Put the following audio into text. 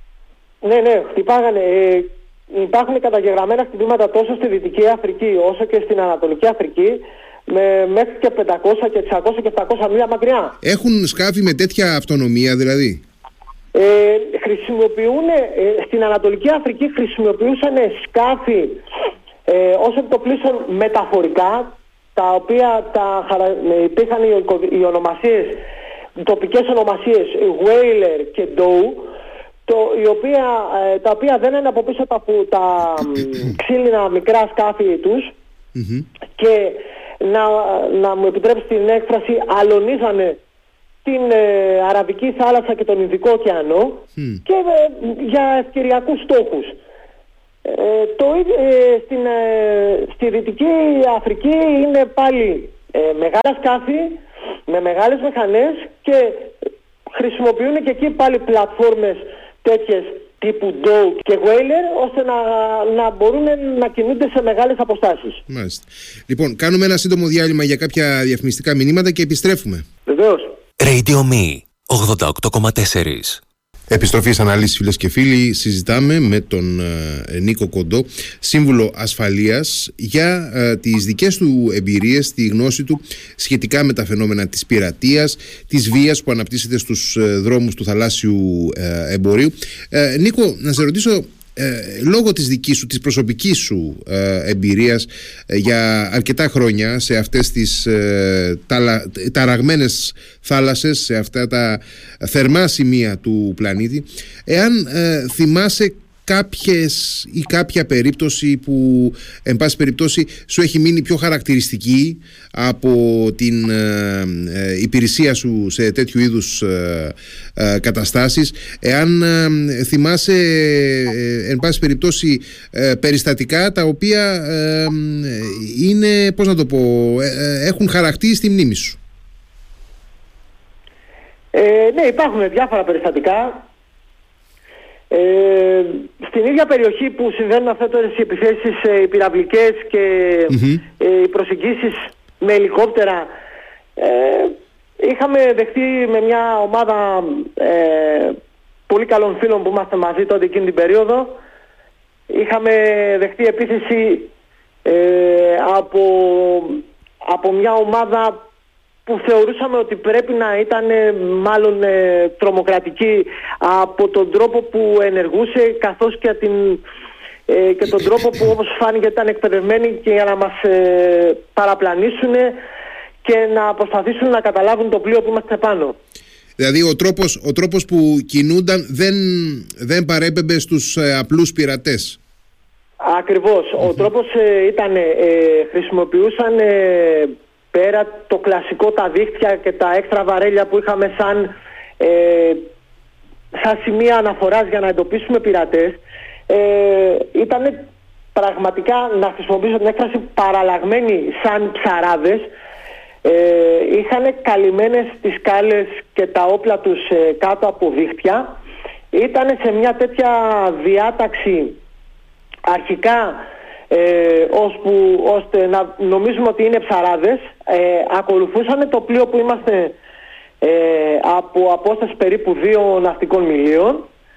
ναι, ναι, χτυπάγανε. υπάρχουν καταγεγραμμένα χτυπήματα τόσο στη Δυτική Αφρική όσο και στην Ανατολική Αφρική με μέχρι και 500 και 600 και 700 μίλια μακριά. Έχουν σκάφη με τέτοια αυτονομία δηλαδή; Ε, χρησιμοποιούν, ε, στην Ανατολική Αφρική χρησιμοποιούσαν σκάφη ε, όσο το πλήσουν μεταφορικά τα οποία τα, ε, υπήρχαν οι, οι ονομασίες, τοπικές ονομασίες Whaler και Doe το, η οποία, ε, τα οποία δεν είναι από πίσω τα, τα ξύλινα μικρά σκάφη τους. Και να, να μου επιτρέψει την έκφραση αλωνίζανε την ε, Αραβική θάλασσα και τον Ινδικό ωκεανό και ε, για ευκαιριακούς στόχους. Ε, το, στην, στη Δυτική Αφρική είναι πάλι μεγάλα σκάφη με μεγάλες μηχανές και χρησιμοποιούν και εκεί πάλι πλατφόρμες τέτοιες τύπου Dow και Whaler ώστε να, να μπορούν να κινούνται σε μεγάλες αποστάσεις. Μάλιστα. Λοιπόν, κάνουμε ένα σύντομο διάλειμμα για κάποια διαφημιστικά μηνύματα και επιστρέφουμε. Βεβαίως. Radio Me 88,4 Επιστροφή αναλύση φίλες και φίλοι. Συζητάμε με τον ε, Νίκο Κοντό, σύμβουλο ασφαλείας, για ε, τις δικές του εμπειρίες, τη γνώση του σχετικά με τα φαινόμενα της πειρατείας, της βίας που αναπτύσσεται στους ε, δρόμους του θαλάσσιου ε, εμπορίου. Νίκο, να σε ρωτήσω, ε, λόγω της δικής σου, της προσωπικής σου ε, εμπειρίας ε, για αρκετά χρόνια σε αυτές τις ε, ταλα, ταραγμένες θάλασσες, σε αυτά τα θερμά σημεία του πλανήτη, εάν θυμάσαι κάποιες ή κάποια περίπτωση που εν πάση περιπτώσει σου έχει μείνει πιο χαρακτηριστική από την ε, ε, υπηρεσία σου σε τέτοιου είδους ε, ε καταστάσεις. Εάν θυμάσαι εν πάση περιπτώσει περιστατικά τα οποία είναι πώς να το πω έχουν χαρακτή στη μνήμη σου. Ναι υπάρχουν διάφορα περιστατικά ε, στην ίδια περιοχή που συμβαίνουν αυτές οι επιθέσεις ε, οι πυραυλικές και ε, οι προσεγγίσεις με ελικόπτερα ε, είχαμε δεχτεί με μια ομάδα ε, πολύ καλών φίλων που είμαστε μαζί τότε εκείνη την περίοδο. Είχαμε δεχτεί επίθεση από, από μια ομάδα που θεωρούσαμε ότι πρέπει να ήταν ε, μάλλον ε, τρομοκρατική από τον τρόπο που ενεργούσε καθώς και, την, ε, και τον τρόπο που όπως φάνηκε ήταν εκπαιδευμένοι και για να μας ε, παραπλανήσουν και να προσπαθήσουν να καταλάβουν το πλοίο που είμαστε πάνω. Δηλαδή ο τρόπος, ο τρόπος που κινούνταν δεν, δεν παρέπεμπε στους απλούς πειρατές. Ο τρόπος ήταν, χρησιμοποιούσαν πέρα το κλασικό τα δίχτυα και τα έξτρα βαρέλια που είχαμε σαν, ε, σαν σημεία αναφοράς για να εντοπίσουμε πειρατές ε, ήταν πραγματικά να χρησιμοποιήσω την έκφραση παραλλαγμένοι σαν ψαράδες ε, είχαν καλυμμένες τις σκάλες και τα όπλα τους ε, κάτω από δίχτυα. Ήταν σε μια τέτοια διάταξη αρχικά ε, ώσπου, ώστε να νομίζουμε ότι είναι ψαράδες. Ε, ακολουθούσαν το πλοίο που είμαστε ε, από απόσταση περίπου δύο ναυτικών μιλίων.